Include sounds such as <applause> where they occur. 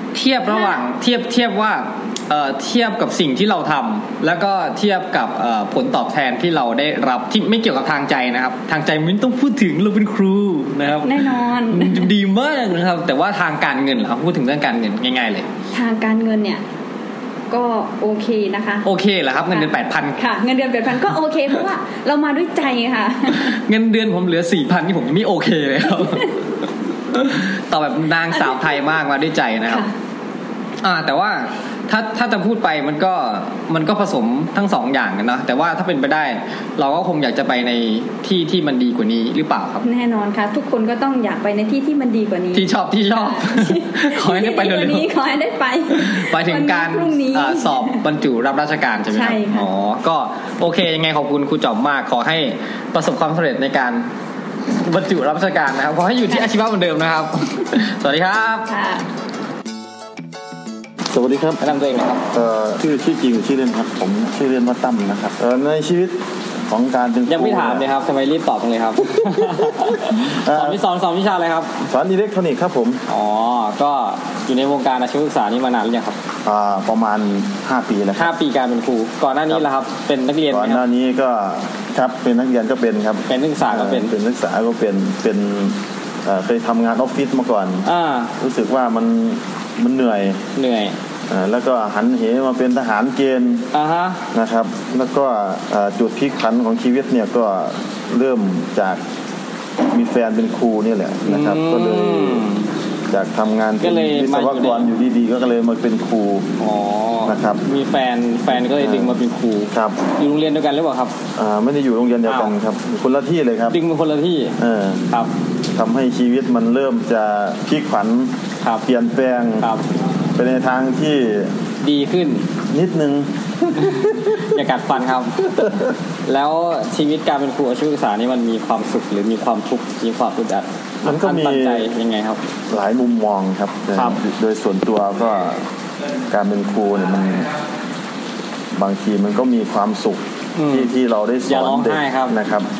เทียบระหว่างเทียบเทียบว่าเอ่อเทียบกับสิ่งที่เราทำแล้วก็เทียบกับเอ่อผลตอบแทนที่เราได้รับที่ไม่เกี่ยวกับทางใจนะครับ ทางใจไม่ต้องพูดถึงเราเป็นครูนะครับ แน่นอน มันดีมากนะครับ แต่ว่าทางการเงินเหราพูดถึงเรื่องการเงินง่ายๆเลย ทางการเงินเนี่ย ก็โอเคนะคะ โอเคเหรอครับ เงินเดือนแปดพัน ค่ะ เงินเดือนแปดพันก็โอเค เพราะว่าเรามาด้วยใจค่ะ เงินเดือนผมเหลือสี่พันที่ผมยังไม่โอเคเลยครับ <laughs> ต่อแบบนางสาวไทยมากมาด้วยใจนะครับ ค่ะ อ่าแต่ว่าถ้าถ้าจะพูดไปมันก็มันก็ผสมทั้งสองอย่างกันนะแต่ว่าถ้าเป็นไปได้ เราก็คงอยากจะไปในที่ที่มันดีกว่านี้หรือเปล่าครับ แน่นอนค่ะ ทุกคนก็ต้องอยากไปในที่ที่มันดีกว่านี้ ที่ชอบที่ชอบ <laughs> ขอให้ได้ไปเร็ว ที่ดีกว่านี้ขอให้ได้ไป <laughs> ๆไปถึงการ วันพรุ่งนี้ อ่าสอบบรรจุรับราชการใช่ไหมค ใช่ รับ ค่ะ อ๋อก็โอเคยังไงขอบคุณครูจอมมาก ขอให้ประสบความสำเร็จในการบรรจุรับราชการนะครับขอให้อยู่ที่อาชีวะเหมือนเดิมนะครับ <laughs> สวัสดีครับ ค่ะ สวัสดีครับ แนะนำตัวเองหนะครับ เอ่อชื่อชื่อจริงหรือชื่อเล่นครับ ผมชื่อเล่นว่าตั้มนะครับเอ่อในชีวิตของการเป็นครู ยังไม่ถามเลยครับทำไมรีบตอบจังเลย <laughs> ครับ สอนวิสอนสอนวิชาอะไรครับ สอนอิเล็กทรอนิกส์ครับผม อ๋อ ก็อยู่ในวงการอาชีวศึกษานี่มานานหรือยังครับ อ่าประมาณ 5 ปีแล้วค ห้า รับ ปีการเป็นครู ก่อนหน้านี้ละครับ เป็นนักเรียน ก่อน ไหม ห ค น้า รับ นี้ก็ครับเป็นนักเรียนก็เป็นครับ เป็นนักศึกษาก็เป็น อ่อเป็นนักศึกษาก็เป็นเป็นเอ่อเคยทำงานออฟฟิศมาก่อน อ่า รู้สึกว่ามันมันเหนื่อย เหนื่อย เอ่อแล้วก็หันเหมาเป็นทหารเกณฑ์ อ่าฮะ นะครับแล้วก็เอ่อจุดพลิกผันของชีวิตเนี่ยก็เริ่มจากมีแฟนเป็นครูเนี่ยแหละนะครับ อืม ก็เลยจากทำงาน ก็ เป็น เลย วิศ มาอยู่ ว ใน กรอยู่ดีๆ ก็เลยมาเป็นครู อ๋อ นะครับ มีแฟน แฟนก็เลยดึงมาเป็นครู ครับ อยู่โรงเรียนเดียวกันหรือเปล่าครับ อ่าไม่ได้อยู่โรงเรียนเดียวกันครับคนละที่เลยครับ ดึงมาคนละที่ เออ ครับ ทำให้ชีวิตมันเริ่มจะพลิกผัน ครับ เปลี่ยนแปลง ครับ ไปในทางที่ ดีขึ้น นิดนึง อย่ากัดฟัน <laughs> ครับ แล้วชีวิตการเป็นครูอาชีวศึกษานี่มันมีความสุขหรือมีความทุกข์ มีความอึดอัด มันก็ อั มี ตันใจยังไงครับ หลายมุมมองครับ ครับ โดยส่วนตัวก็การเป็นครูเนี่ยมันบางทีมันก็มีความสุข อืม ที่ที่เราได้ส อย่า อน ร้อง เด็ก ไห้ครับ นะครับ